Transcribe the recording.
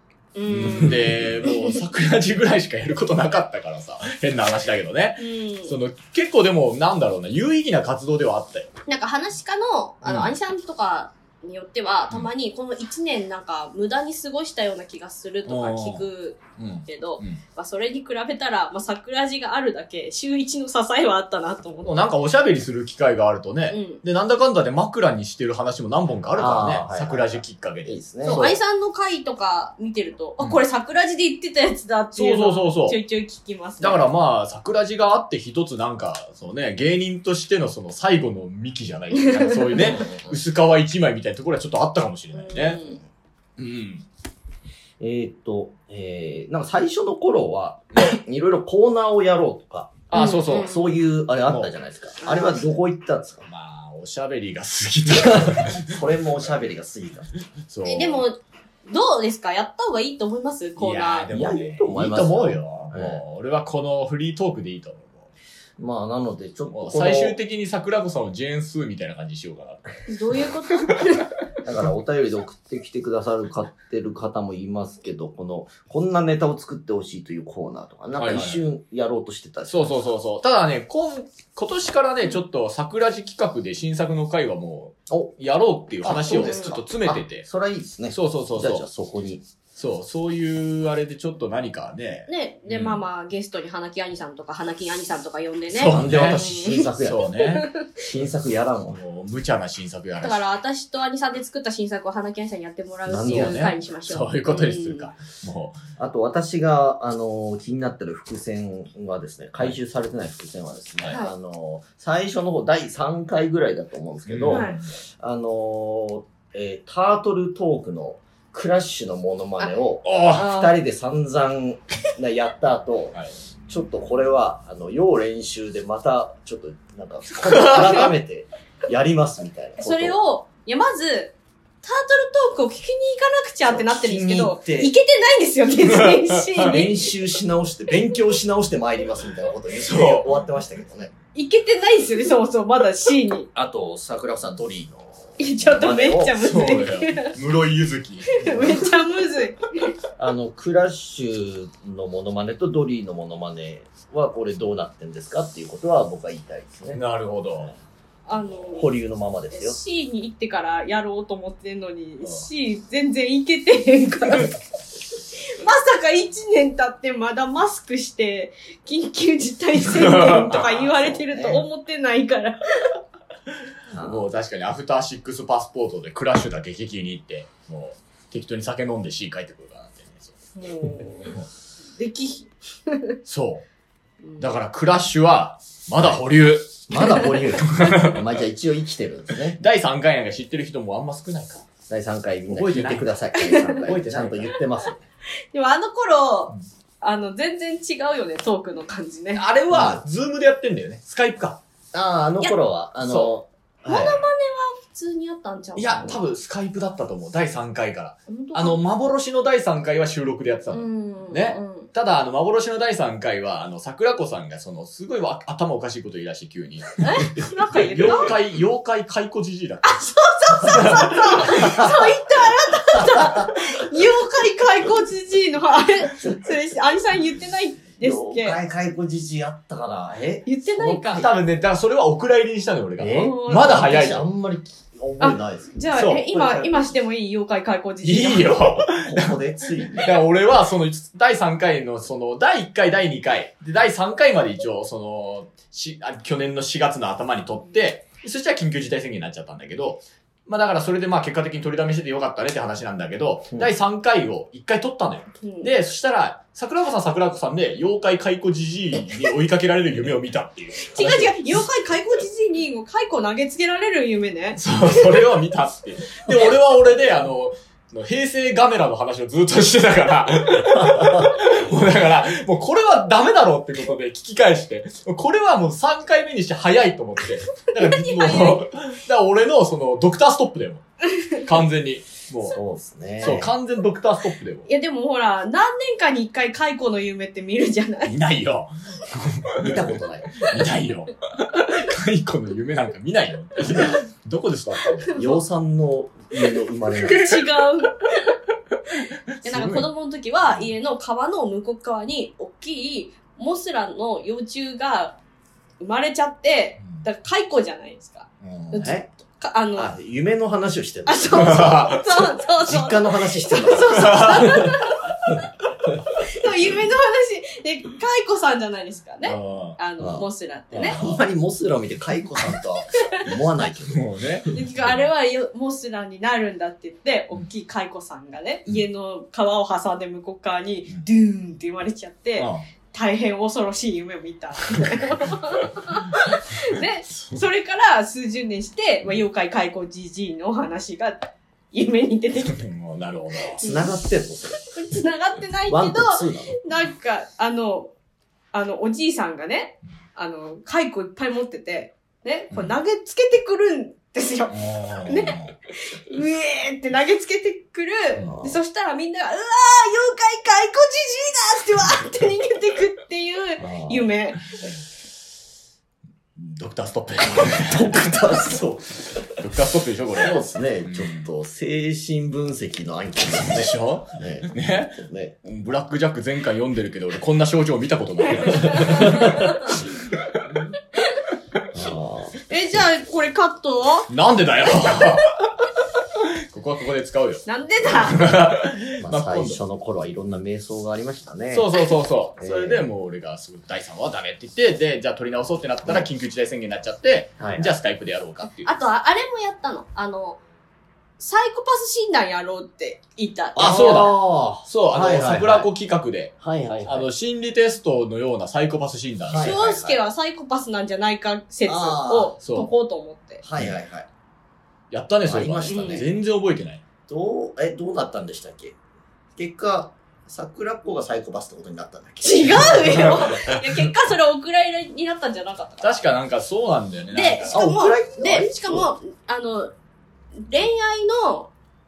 うーん。 で、もう桜地ぐらいしかやることなかったからさ、変な話だけどね。うんその、結構でも、なんだろうな、有意義な活動ではあったよ。なんか話し家の、あうの、ん兄さんとかによっては、たまにこの1年なんか無駄に過ごしたような気がするとか聞くうん。けど、うんまあそれに比べたら、まあ桜地があるだけ、週一の支えはあったなと思もっうなんかおしゃべりする機会があるとね、て。うん。で、なんだかんだで枕にしてる話も何本かあるからあーねは。い桜地きっかけいいでで。すね。そう、愛さんの回とか見てると、うあ、んこれ桜地で言ってたやつだっていうのそうそうそうそうちょいちょい聞きます、ね。だからまあ、桜地があって一つなんか、そうね、芸人としてのその最後の幹じゃないけどなんかそういうね、薄皮一枚みたいなところはちょっとあったかもしれないね。うんうん。えーっと、えー、なんか最初の頃は、いろいろコーナーをやろうとか、あ、そうそう。そういうあれあったじゃないですか。あれはどこ行ったんですかまあ、おしゃべりが過ぎた。それもおしゃべりが過ぎた。そう。えでも、どうですかやった方がいいと思いますコーナいやでー。もいやいね、いいいとと思いますよ思うよ。うんもう、俺はこのフリートークでいいと思う。まあ、なので、ちょっともうこの最終的に桜子さんをジェーンスーみたいな感じにしようかな。どうい うことだからお便りで送ってきてくださる、買ってる方もいますけど、この、こんなネタを作ってほしいというコーナーとか、なんか一瞬やろうとしてたそうそうそうそう。ただね、今、今年からね、ちょっと桜地企画で新作の回はもう、おやろうっていう話あをそちょうでっすとか詰めてて。それはいいですね。そうそうそうじゃあじゃそあう。そこに。そう、そういうあれでちょっと何かね。ね、で、うんまあまあ、ゲストに花木兄さんとか、花木兄さんとか呼んでね。そうなんで私新作や。そうね。新作やらんわ。もう無茶な新作やだらかし。ら私と兄さんで作った新作を花木兄さんにやってもらうっていなるほう回にしましょう。そういうことにするか。もあと私が、あの、気になってる伏線はですね、回収されてない伏線はですね、はいあの、最初の方、第3回ぐらいだと思うんですけう。ど、はいあの、えータートルトークのクラッシュのモノマネを、おーあー。二人で散々なやった後、はいちょっとこれは、あの、要練習でまた、ちょっと、なんか、今度改めてやりますみたいなこと。それを、いや、まず、タートルトークを聞きに行かなくちゃってなってるんですけそうど聞、きに行って行けてないんですよ、全然シ ーン練に。習し直して、勉強し直して参りますみたいなこと言ってそう終わってましたけどね。行けてないんですよね、そもそも、まだシーンに。あと、桜子さん、ドリーの。 いやちょっとめっちゃむずそうい。だよ。室井ゆず き。めっちゃむずい。あの、クラッシュのモノマネとドリーのモノマネは、これどうなってんですかっていうことは僕は言いたいですね。なるほど。あの、保留のままですよ。 C に行ってからやろうと思ってんのに、C 全然行けてへんから。 まさか1年経ってまだマスクして、緊急事態宣言とか言われてると思ってない から。もう確かにアフターシックスパスポートでクラッシュだけ激に行って、もう適当に酒飲んで C 帰ってくるから。もう、できひ、そう。うんだからクラッシュは、まだ保留。まだ保留。まあじゃあ一応生きてるんですね。 第3回なんか知ってる人もあんま少ないか。第3回みんな覚え聞ていないてください。第三覚えてない回ちゃんと言ってます。でもあの頃うん、あの、全然違うよね、トークの感じね。あれは、ズームでやってんだよね。スカイプか。ああ、あの頃は、あのそ、はい普通にあったんちゃういいや、多分スカイプだったと思う。第3回から。本当かあの、幻の第3回は収録でやってたうの。ん。ねうんただ、あの、幻の第3回は、あの、桜子さんが、その、すごいわ頭おかしいこと言い出して、急 に。なんかいる妖怪、妖怪解雇じじいだっそう、言ったあなただった。妖怪解雇じじいの、あれ、それ、アニさん言ってないですっ妖け怪解雇じじいあったかな。え言ってないた。か。多分ね、だからそれはお蔵入りにしたのよ、俺が。えまだ早い私あんまり覚えないですけじゃあ、そうえ今、今してもいい妖怪解雇じいじい。い。よ。ど、ここでついに。だから俺は、その、第3回の、その、第1回、第2回、で、第3回まで一応、その、し、あ去年の4月の頭に撮って、そしたら緊急事態宣言になっちゃったんだけど、まあだからそれでまあ結果的に取りだめしててよかったねって話なんだけど、うん第3回を1回撮ったのよ。うんで、そしたら、桜子さん桜子さんで、妖怪解雇じじいに追いかけられる夢を見たっていう。違う違う、妖怪解雇じじいに、解雇投げつけられる夢ね。そう、それを見たっていう。で、俺は俺で、あの、平成ガメラの話をずっとしてた から、もうだから、もうこれはダメだろうってことで聞き返して、これはもう3回目にして早いと思って。だから、もう、だから俺のその、ドクターストップだよ。もう完全 に。もそうですう、ね。そう、完全ドクターストップだよ。もいや、でもほら、何年かに一回解雇の夢って見るじゃなうい見ないよ。見たことない。見ないよ。解雇の夢なんか見ないよ。どこでした養蚕の家の生まれな違んう。でなんか子供の時は家の川の向こう側に大きいモスラの幼虫が生まれちゃって、だから解雇じゃないですか。うんだ。えかあの、ああ、夢の話をしてる。そうそう。そうそうそう実。家の話してる。そう夢の話。で、解雇さんじゃないですかね。ああの、あモスラってね。あんまりモスラを見て解雇さんとは思わないけーもうね。で結局あれはよモスラになるんだって言って、大きい解雇さんがね、うん家の川を挟んで向こう側にうん、ドゥーンって生まれちゃって、うん大変恐ろしい夢を見 た。で、それから数十年して、まあ、妖怪解雇じじいのお話が夢に出てきて、 うんなるほど。ど。繋がってんのそれ。繋がってないけワンとど、ツーなのなんか、あの、あの、おじいさんがね、あの、解雇いっぱい持ってて、ね、こう投げつけてくるんですよ。ね。うえーって投げつけてくるうん。でそしたらみんなが、うわー妖怪解雇じじいだってわーって逃げてくっていうああ夢。ドクターストップ。ドクターそう。ドクターストップでしょ、これ。そうですね。ちょっと、精神分析の案件ですねでしょ ね。ね。ね。ブラックジャック前回読んでるけど、俺こんな症状見たことない。ああ。え、じゃあ、これカットなんでだよここはここで使うよ。なんでだまあ、最初の頃はいろんな瞑想がありましたね。そうそうそうそう。えーそれでもう俺がすごい第3話はダメって言って、で、じゃあ取り直そうってなったら緊急事態宣言になっちゃって、はいじゃあスカイプでやろうかっていう。 あと、ああれもやったの。あの、サイコパス診断やろうって言った。あそうだだ。そう、あの、はいはいはい桜子企画で、はいはいあはい。の、心理テストのようなサイコパス診断。はいはいはい京介はサイコパスなんじゃないか説あをー解そうこうと思って。はいはいはい。やったね、そあれりはましたね。全然覚えてない。どう、え、どうなったんでしたっけ結果、桜子がサイコパスってことになったんだっけ 違うよいや、結果それお蔵入りになったんじゃなかったから。確かなんかそうなんだよね。なんで、かしかもあお蔵入、りで、しかも、あの、恋愛の、